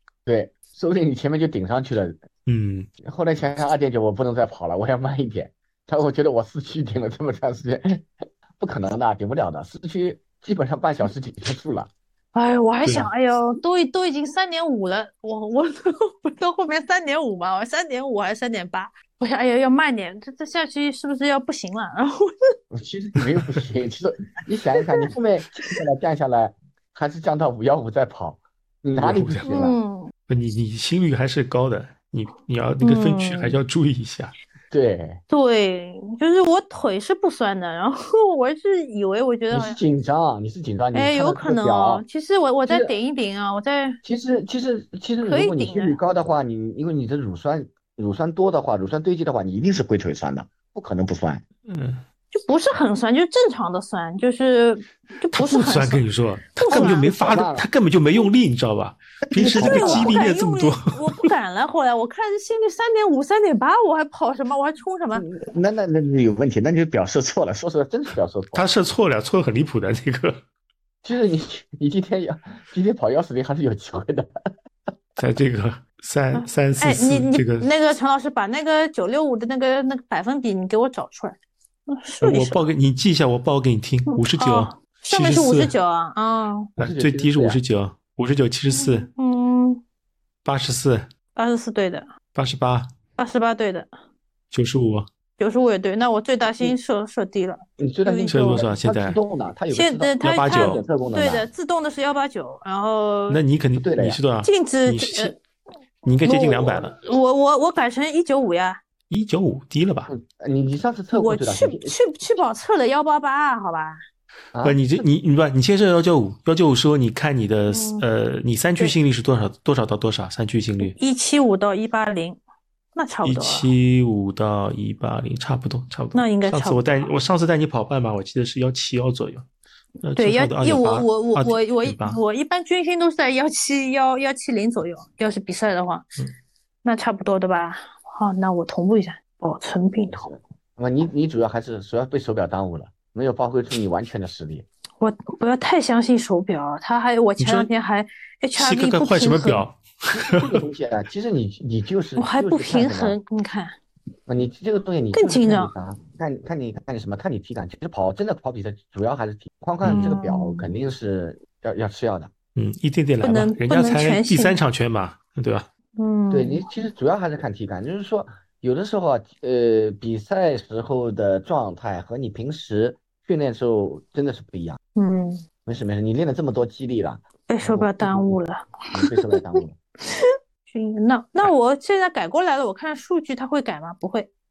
对，说不定你前面就顶上去了。嗯，后来想想二点九，我不能再跑了，我要慢一点。但我觉得我四驱顶了这么长时间，不可能的，顶不了的。四驱基本上半小时顶结束了。哎，我还对啊想，哎呦，都已都已经三点五了，我我我到后面三点五嘛，我三点五还是三点八？我想，哎呀，要慢点，这这下去是不是要不行了？然后其实没有不行，其实你想一想，你后面降下来降下来，还是降到五幺五再跑，你哪里不行了？嗯，不你你心率还是高的，你你要那个分区嗯还是要注意一下。对，对，就是我腿是不酸的，然后我是以为我觉得你好是像，紧张，你是紧张，你哎，看有到可这个能表哦，其实我我其再实顶一顶啊，我再其实其实其实，可以如果你顶啊心的率高的话，你因为你的乳酸乳酸多的话，乳酸堆积的话，你一定是会腿酸的，不可能不酸。嗯，就不是很酸，就正常的酸，就是就他不是不很酸，跟酸。你说，他不根本就酸没发好吧，他根本就没用力，你知道吧？平时这对，个我肌不力敢练这用么力，多，我不敢了。后来我看心率三点五、三点八，我还跑什么？我还冲什么？那那那那有问题，那就表示错了，说实话真是表示错他了。射错了，错得很离谱的那个，其实你你今天要今天跑幺四零还是有机会 的。在这个三三四哎，四你你这个，那个陈老师把那个九六五的那个那个百分比你给我找出来，我数一呃我数。报给你记一下，我报给你听，五十九哦，上面是五十九啊，啊， 59最低是五74十九，五十九啊七十四，嗯，八十四，二十四对的，八十八，二十八对的，九十五。九十五也对。那我最大心设设低了，你最担心这多少它现在自动的，它有个现自在动它189它检测功能对的，自动的是幺八九，然后那你肯定不对了呀你是多少？静止你是呃你应该接近我两百了，我我我改成一九五呀，一九五低了吧？嗯你你上次测我过去了去是不是去去保测了幺八八，好吧？啊不，你这你你不，你先是幺九五，幺九五说你看你的嗯呃，你三区对心率是多少多少到多少？三区心率一七五到一八零，那差不一多了。七五到一八零，差不多差不多。那应该上差次我不带你，我上次带你跑半马，我记得是幺七幺左右，呃，对，就幺差不多一2.8我我我我我一2.8我一般军训都是在幺七幺幺七零左右，要是比赛的话，嗯那差不多的吧？好，那我同步一下，保存并同。啊，你你主要还是主要被手表耽误了，没有发挥出你完全的实力。我不要太相信手表，它还我前说两天还西 HRV 哥该不换什平么衡，表？这个东西啊，其实你你就是我还就不是看平什么衡，你看啊，你这个东西你更就是紧看张你啥，看你看你看你什么，看你体感。其实跑真的跑比赛主要还是体框框这个表嗯肯定是要要吃药的。嗯，一点点来不吧能，人不家能才全第信三场全马，对吧？对嗯，你其实主要还是看体感，就是说有的时候啊，呃，比赛时候的状态和你平时训练时候真的是不一样。嗯，没事没事，你练了这么多肌力了，被手表耽误了。你被手表耽误了。嗯那那我现在改过来了，我看数据它会改吗？不会。